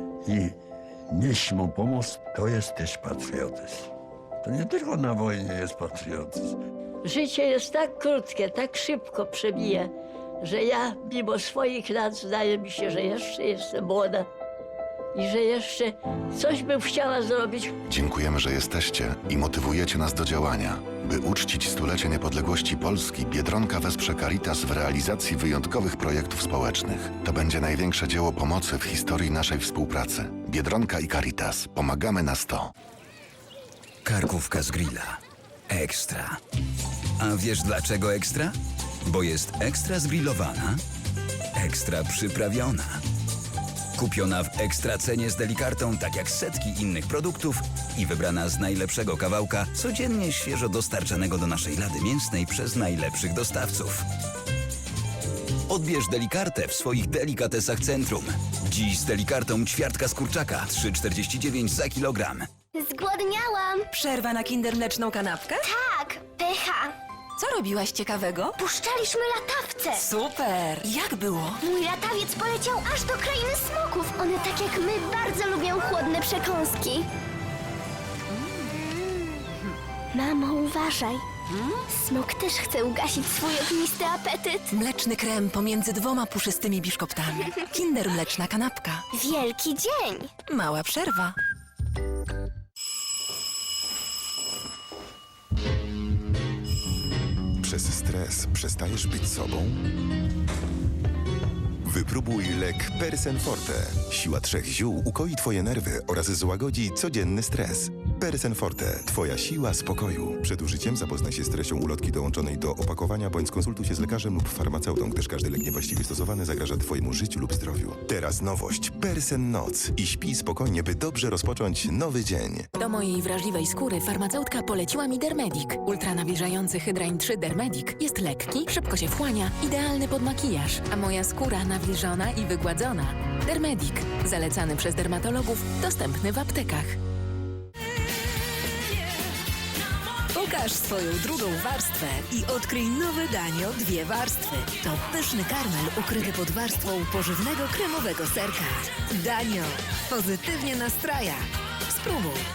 i nieść mu pomoc, to jest też patriotyzm. To nie tylko na wojnie jest patriotyzm. Życie jest tak krótkie, tak szybko przemija, że ja mimo swoich lat zdaje mi się, że jeszcze jestem młoda i że jeszcze coś bym chciała zrobić. Dziękujemy, że jesteście i motywujecie nas do działania. By uczcić stulecie niepodległości Polski, Biedronka wesprze Caritas w realizacji wyjątkowych projektów społecznych. To będzie największe dzieło pomocy w historii naszej współpracy. Biedronka i Caritas. Pomagamy na 100. Karkówka z grilla. Ekstra. A wiesz dlaczego ekstra? Bo jest ekstra zgrillowana, ekstra przyprawiona. Kupiona w ekstra cenie z delikartą, tak jak setki innych produktów i wybrana z najlepszego kawałka, codziennie świeżo dostarczanego do naszej lady mięsnej przez najlepszych dostawców. Odbierz delikartę w swoich delikatesach centrum. Dziś z delikartą ćwiartka z kurczaka 3,49 za kilogram. Zgłodniałam! Przerwa na kinder mleczną kanapkę? Tak! Co robiłaś ciekawego? Puszczaliśmy latawce! Super! Jak było? Mój latawiec poleciał aż do krainy smoków. One tak jak my bardzo lubią chłodne przekąski. Mamo, uważaj. Smok też chce ugasić swój ognisty apetyt. Mleczny krem pomiędzy dwoma puszystymi biszkoptami. Kinder mleczna kanapka. Wielki dzień! Mała przerwa. Stres przestajesz być sobą? Wypróbuj lek Persen Forte. Siła trzech ziół ukoi twoje nerwy oraz złagodzi codzienny stres. Persen Forte. Twoja siła spokoju. Przed użyciem zapoznaj się z treścią ulotki dołączonej do opakowania bądź skonsultuj się z lekarzem lub farmaceutą, gdyż każdy lek niewłaściwie stosowany zagraża twojemu życiu lub zdrowiu. Teraz nowość. Persen Noc. I śpi spokojnie, by dobrze rozpocząć nowy dzień. Do mojej wrażliwej skóry farmaceutka poleciła mi Dermedic. Ultranawilżający Hydrain 3 Dermedic jest lekki, szybko się wchłania, idealny pod makijaż, a moja skóra nawilżona i wygładzona. Dermedic, zalecany przez dermatologów, dostępny w aptekach. Pokaż swoją drugą warstwę i odkryj nowe danie o dwie warstwy. To pyszny karmel ukryty pod warstwą pożywnego kremowego serka. Danio pozytywnie nastraja. Spróbuj.